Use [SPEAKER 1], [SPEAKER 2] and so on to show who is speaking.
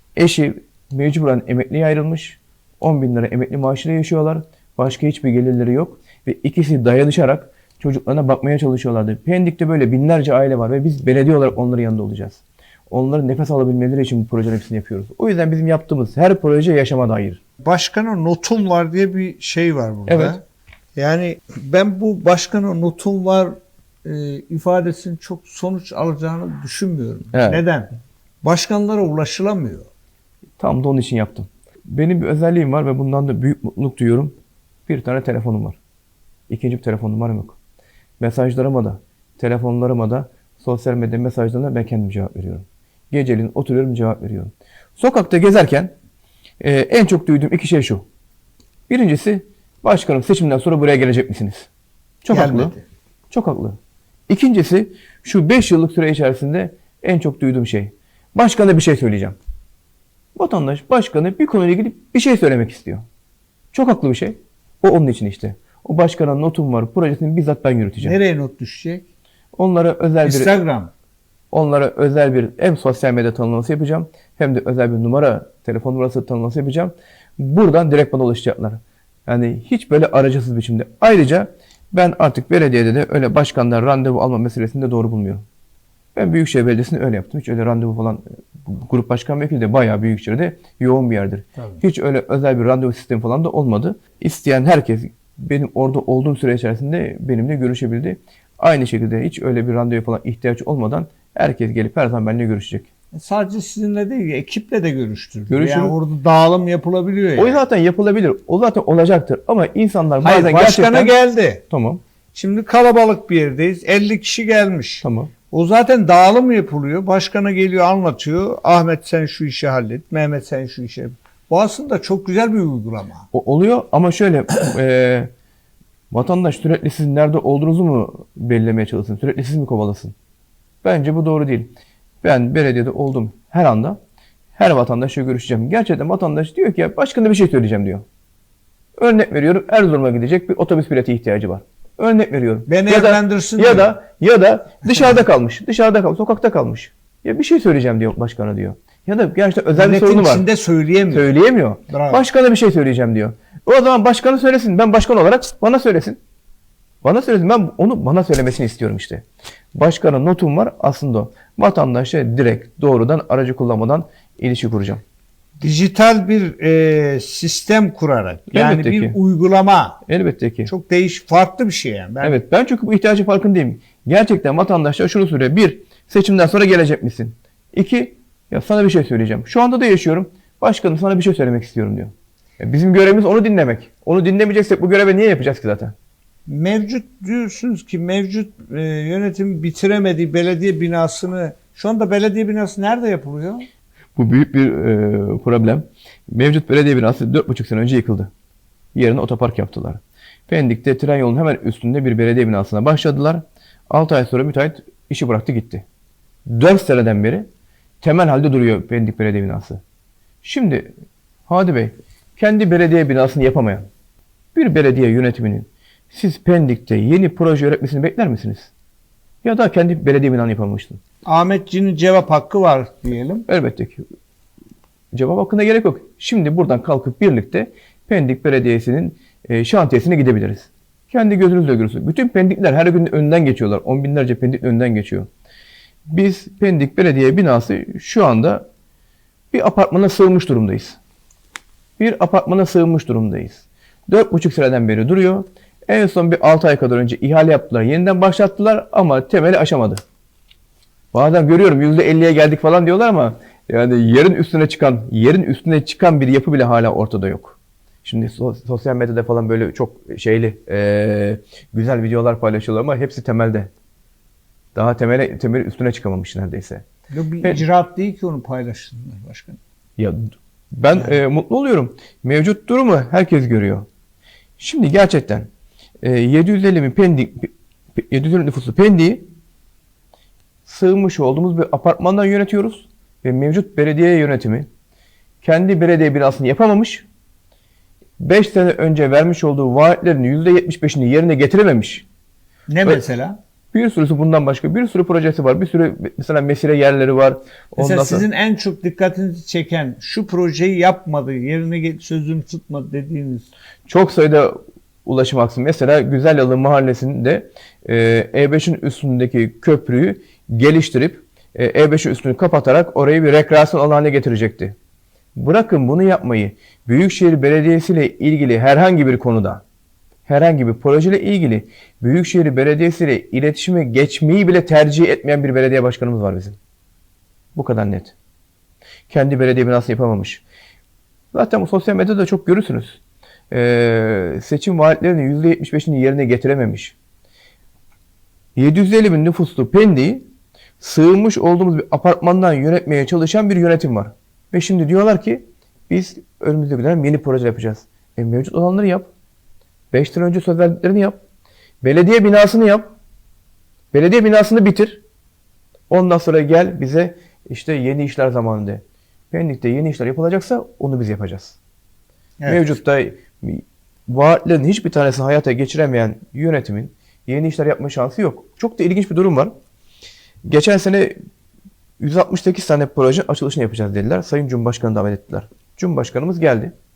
[SPEAKER 1] eşi mecburen emekliye ayrılmış. 10 bin lira emekli maaşıyla yaşıyorlar. Başka hiçbir gelirleri yok. Ve ikisi dayanışarak çocuklarına bakmaya çalışıyorlardı. Pendik'te böyle binlerce aile var ve biz belediye olarak onların yanında olacağız. Onların nefes alabilmeleri için bu projelerin hepsini yapıyoruz. O yüzden bizim yaptığımız her proje yaşama dair.
[SPEAKER 2] Başkana notum var diye bir şey var burada.
[SPEAKER 1] Evet.
[SPEAKER 2] Yani ben bu başkana notum var e, ifadesinin çok sonuç alacağını düşünmüyorum.
[SPEAKER 1] Evet.
[SPEAKER 2] Neden? Başkanlara ulaşılamıyor.
[SPEAKER 1] Tam da onun için yaptım. Benim bir özelliğim var ve bundan da büyük mutluluk duyuyorum. Bir tane telefonum var. İkinci bir telefon numaram yok. Mesajlarıma da, telefonlarıma da, sosyal medya mesajlarına ben kendim cevap veriyorum. Geceliğin oturuyorum cevap veriyorum. Sokakta gezerken e, en çok duyduğum iki şey şu. Birincisi, başkanım seçimden sonra buraya gelecek misiniz? Çok haklı.
[SPEAKER 2] Gelmedi.
[SPEAKER 1] Çok haklı. İkincisi, şu 5 yıllık süre içerisinde en çok duyduğum şey. Başkana bir şey söyleyeceğim. Vatandaş başkanı bir konuyla ilgili bir şey söylemek istiyor. Çok haklı bir şey. O onun için işte. O başkana notum var. Projesini bizzat ben yürüteceğim.
[SPEAKER 2] Nereye not düşecek?
[SPEAKER 1] Onlara özel bir
[SPEAKER 2] Instagram.
[SPEAKER 1] onlara özel bir hem sosyal medya tanımlaması yapacağım hem de özel bir numara, telefon numarası tanımlaması yapacağım. Buradan direkt bana ulaşacaklar. Yani hiç böyle aracısız biçimde. Ayrıca ben artık belediyede de öyle başkanlar randevu alma meselesini de doğru bulmuyorum. Ben Büyükşehir Belediyesi'nde öyle yaptım. Hiç öyle randevu falan grup başkan vekili de bayağı Büyükşehir'de yoğun bir yerdir.
[SPEAKER 2] Tabii.
[SPEAKER 1] Hiç öyle özel bir randevu sistemi falan da olmadı. İsteyen herkes benim orada olduğum süre içerisinde benimle görüşebildi. Aynı şekilde hiç öyle bir randevu falan ihtiyaç olmadan herkes gelip her zaman benimle görüşecek.
[SPEAKER 2] Sadece sizinle değil, ekiple de görüştür.
[SPEAKER 1] Görüşürüm.
[SPEAKER 2] Yani orada dağılım yapılabiliyor yani.
[SPEAKER 1] O zaten yapılabilir. O zaten olacaktır. Ama insanlar
[SPEAKER 2] Hayır,
[SPEAKER 1] bazen
[SPEAKER 2] başkana
[SPEAKER 1] gerçekten...
[SPEAKER 2] geldi.
[SPEAKER 1] Tamam.
[SPEAKER 2] Şimdi kalabalık bir yerdeyiz. 50 kişi gelmiş.
[SPEAKER 1] Tamam.
[SPEAKER 2] O zaten dağılım yapılıyor. Başkana geliyor anlatıyor. Ahmet sen şu işi hallet. Mehmet sen şu işi. Bu aslında çok güzel bir uygulama.
[SPEAKER 1] O oluyor ama şöyle e, vatandaş sürekli sizin nerede olduğunuzu mu belirlemeye çalışsın? Sürekli siz mi kovalasın? Bence bu doğru değil. Ben belediyede oldum her anda her vatandaşla görüşeceğim. Gerçekten vatandaş diyor ki ya başkanına bir şey söyleyeceğim diyor. Örnek veriyorum Erzurum'a gidecek bir otobüs bileti ihtiyacı var. Örnek veriyorum.
[SPEAKER 2] Beni
[SPEAKER 1] ya da, ya da ya da dışarıda kalmış. Dışarıda kalmış. Sokakta kalmış. Ya bir şey söyleyeceğim diyor başkana diyor. Ya da gerçekten özel bir sorunu var.
[SPEAKER 2] içinde söyleyemiyor.
[SPEAKER 1] Söyleyemiyor.
[SPEAKER 2] Bravo.
[SPEAKER 1] Başkana bir şey söyleyeceğim diyor. O zaman başkanı söylesin. Ben başkan olarak bana söylesin. Bana söylesin. Ben onu bana söylemesini istiyorum işte. Başkanın notum var aslında o. Vatandaşa direkt doğrudan aracı kullanmadan ilişki kuracağım.
[SPEAKER 2] Dijital bir e, sistem kurarak yani
[SPEAKER 1] Elbette
[SPEAKER 2] bir
[SPEAKER 1] ki.
[SPEAKER 2] uygulama
[SPEAKER 1] Elbette ki.
[SPEAKER 2] çok değiş farklı bir şey yani. Ben
[SPEAKER 1] Evet ben çünkü bu ihtiyacı farkındayım. Gerçekten vatandaşlar şunu soruyor. Bir, seçimden sonra gelecek misin? İki, ya sana bir şey söyleyeceğim. Şu anda da yaşıyorum. Başkanım sana bir şey söylemek istiyorum diyor. E, bizim görevimiz onu dinlemek. Onu dinlemeyeceksek bu görevi niye yapacağız ki zaten?
[SPEAKER 2] mevcut diyorsunuz ki mevcut e, yönetim bitiremediği belediye binasını şu anda belediye binası nerede yapılıyor?
[SPEAKER 1] Bu büyük bir e, problem. Mevcut belediye binası 4,5 sene önce yıkıldı. Yerine otopark yaptılar. Pendik'te tren yolunun hemen üstünde bir belediye binasına başladılar. 6 ay sonra müteahhit işi bıraktı gitti. 4 seneden beri temel halde duruyor Pendik Belediye Binası. Şimdi Hadi Bey kendi belediye binasını yapamayan bir belediye yönetiminin Siz Pendik'te yeni proje üretmesini bekler misiniz? Ya da kendi belediye binanı yapamamıştın.
[SPEAKER 2] Ahmetci'nin cevap hakkı var diyelim.
[SPEAKER 1] Elbette ki. Cevap hakkında gerek yok. Şimdi buradan kalkıp birlikte Pendik Belediyesi'nin e, şantiyesine gidebiliriz. Kendi gözünüzle görürsünüz. Bütün Pendikler her gün önünden geçiyorlar. On binlerce Pendik önünden geçiyor. Biz Pendik Belediye binası şu anda bir apartmana sığınmış durumdayız. Bir apartmana sığınmış durumdayız. Dört buçuk seneden beri duruyor. En son bir 6 ay kadar önce ihale yaptılar. Yeniden başlattılar ama temeli aşamadı. Bazen görüyorum %50'ye geldik falan diyorlar ama yani yerin üstüne çıkan, yerin üstüne çıkan bir yapı bile hala ortada yok. Şimdi so- sosyal medyada falan böyle çok şeyli, eee, güzel videolar paylaşıyorlar ama hepsi temelde. Daha temele, temel üstüne çıkamamış neredeyse.
[SPEAKER 2] Bu bir
[SPEAKER 1] Evet.
[SPEAKER 2] icraat değil ki onu paylaşsınlar başkanım.
[SPEAKER 1] Ya ben e, mutlu oluyorum. Mevcut durumu herkes görüyor. Şimdi gerçekten e, 750 bin pendik 750 nüfuslu pendiği sığınmış olduğumuz bir apartmandan yönetiyoruz ve mevcut belediye yönetimi kendi belediye binasını yapamamış. 5 sene önce vermiş olduğu vaatlerin %75'ini yerine getirememiş.
[SPEAKER 2] Ne mesela?
[SPEAKER 1] Bir sürüsü bundan başka bir sürü projesi var. Bir sürü mesela mesire yerleri var.
[SPEAKER 2] Mesela
[SPEAKER 1] Ondan sonra-
[SPEAKER 2] sizin en çok dikkatinizi çeken şu projeyi yapmadı, yerine ge- sözünü tutmadı dediğiniz.
[SPEAKER 1] çok sayıda ulaşım aksı. Mesela Güzelyalı Mahallesi'nde e, E5'in üstündeki köprüyü geliştirip e, E5'in üstünü kapatarak orayı bir rekreasyon alanı haline getirecekti. Bırakın bunu yapmayı. Büyükşehir Belediyesi ile ilgili herhangi bir konuda, herhangi bir projeyle ilgili Büyükşehir Belediyesi ile iletişime geçmeyi bile tercih etmeyen bir belediye başkanımız var bizim. Bu kadar net. Kendi belediye binasını yapamamış. Zaten bu sosyal medyada da çok görürsünüz. Ee, seçim vaatlerinin %75'ini yerine getirememiş. 750 bin nüfuslu Pendik'i sığınmış olduğumuz bir apartmandan yönetmeye çalışan bir yönetim var. Ve şimdi diyorlar ki biz önümüzdeki dönem yeni proje yapacağız. E, mevcut olanları yap. 5 sene önce söz verdiklerini yap. Belediye binasını yap. Belediye binasını bitir. Ondan sonra gel bize işte yeni işler zamanı de. Pendik'te yeni işler yapılacaksa onu biz yapacağız.
[SPEAKER 2] Evet.
[SPEAKER 1] Mevcutta vaatlerin hiçbir tanesini hayata geçiremeyen yönetimin yeni işler yapma şansı yok. Çok da ilginç bir durum var. Geçen sene 168 tane proje açılışını yapacağız dediler. Sayın Cumhurbaşkanı davet ettiler. Cumhurbaşkanımız geldi.